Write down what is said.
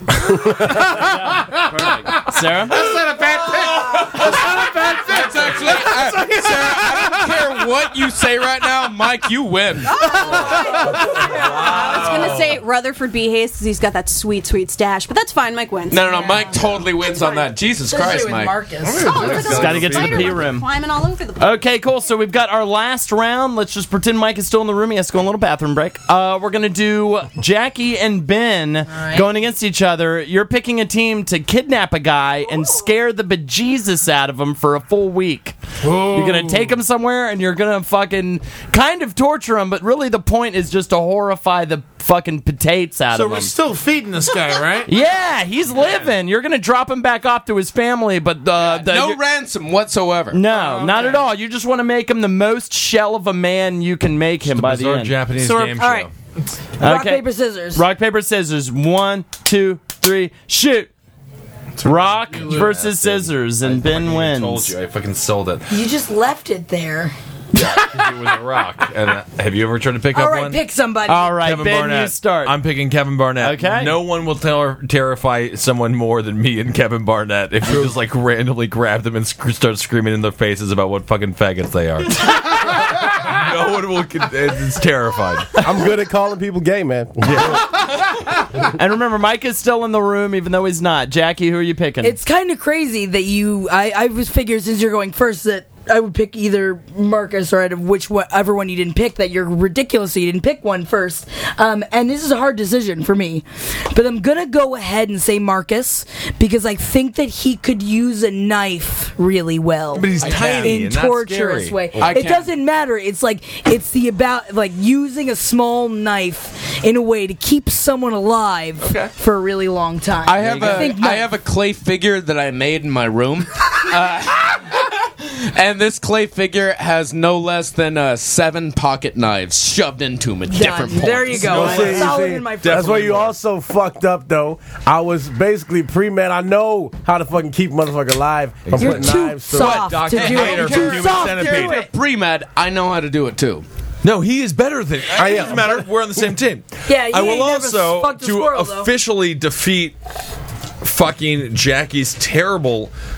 Sarah, That's not a bad pick. That's not a bad pick. That's actually, I, Sarah, I don't care what you say right now, Mike, you win. I was going Oh. to say Rutherford B. Hayes because he's got that sweet, sweet stash, but that's fine. Mike wins. No, no, no, Mike totally wins on that. Jesus Christ, Mike. Oh, look at those Gotta get to the spiders pee room. Climbing all over the place. Okay, cool. So we've got our last round. Let's just pretend Mike is still in the room. He has to go on a little bathroom break. Uh, we're going to do Jackie and Ben going against each other. You're picking a team to kidnap a guy and scare the bejesus out of him for a full week. You're going to take him somewhere and you're going to fucking kind of torture him, but really the point is just to horrify the fucking potatoes out So of him. we're still feeding this guy, right? yeah, he's living. You're gonna drop him back off to his family, but uh, the, No ransom whatsoever. Oh, no, not at all. You just want to make him the most shell of a man you can make him by the Bizarre end. Japanese So- game show. All right. Rock, paper, scissors. Rock, paper, scissors. One, two, three, shoot. Rock versus scissors, and Ben I told wins. you, I fucking sold it. You just left it there. It was a rock. And uh, have you ever tried to pick All up right, one? pick somebody. All right, Kevin Ben, Barnett. you start. I'm picking Kevin Barnett. Okay. No one will ter- terrify someone more than me and Kevin Barnett if you just like randomly grab them and sc- start screaming in their faces about what fucking faggots they are. no one will. Con- it's terrified. I'm good at calling people gay, man. and remember, Mike is still in the room, even though he's not. Jackie, who are you picking? It's kind of crazy that you. I, I was figured since you're going first that I would pick either Marcus or out of which whatever one you didn't pick. That you're ridiculous. So you didn't pick one first. Um, and this is a hard decision for me, but I'm gonna go ahead and say Marcus because I think that he could use a knife really well. But he's I tiny in and that's torturous scary. way. I It can't- doesn't matter. It's like it's the about like using a small knife in a way to keep someone alive for a really long time. I have a. a I have a clay figure that I made in my room. Uh, And this clay figure has no less than uh, seven pocket knives shoved into him at different points. See, see, that's where you also fucked up, though. I was basically pre med. I know how to fucking keep motherfucker alive. From You're putting too knives through- soft What, to Dr. do it. Hader from You're Human soft to Centipede? do it. Pre med, I know how to do it too. No, he is better than. I it doesn't matter. We're on the same team. Yeah, you I ain't will never also fucked a to squirrel, though. officially defeat fucking Jackie's terrible